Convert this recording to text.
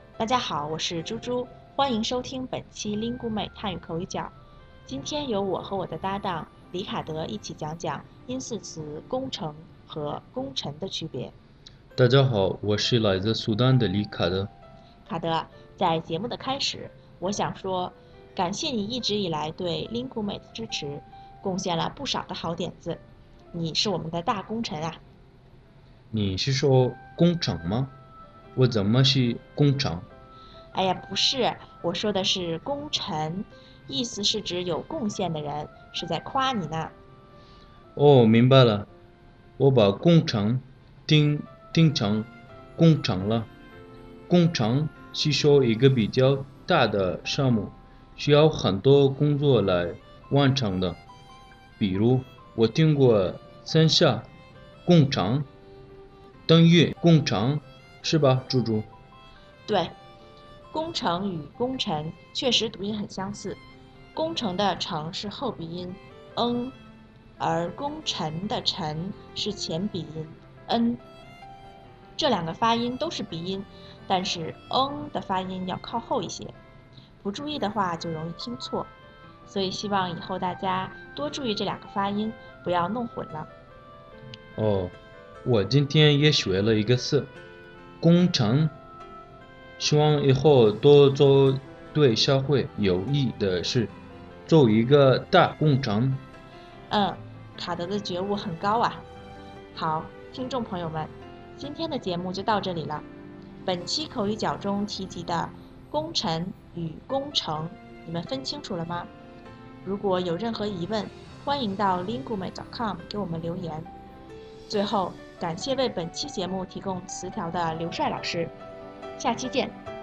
大家好，我是猪猪，欢迎收听本期 Lingume 汉语口语角。今天由我和我的搭档李卡德一起讲讲音似词工程和工程的区别。大家好，我是来自苏丹的李卡德。卡德，在节目的开始，我想说，感谢你一直以来对 Lingume 的支持，贡献了不少的好点子。你是我们的大功臣啊！你是说工厂吗？我怎么是工厂？哎呀，不是，我说的是功臣，意思是指有贡献的人，是在夸你呢。哦，明白了，我把工程听听成工程了。工程是说一个比较大的项目，需要很多工作来完成的。比如，我听过三下工程等于工程，是吧，猪猪？对，工程与功臣确实读音很相似。工程的“程”是后鼻音 “n”，而功臣的“臣”是前鼻音 “n”。这两个发音都是鼻音，但是 “n” 的发音要靠后一些，不注意的话就容易听错。所以希望以后大家多注意这两个发音，不要弄混了。哦，我今天也学了一个词“工程”，希望以后多做对社会有益的事，做一个大工程。嗯，卡德的觉悟很高啊。好，听众朋友们，今天的节目就到这里了。本期口语角中提及的“工程”与“工程”，你们分清楚了吗？如果有任何疑问，欢迎到 lingume.com 给我们留言。最后，感谢为本期节目提供词条的刘帅老师，下期见。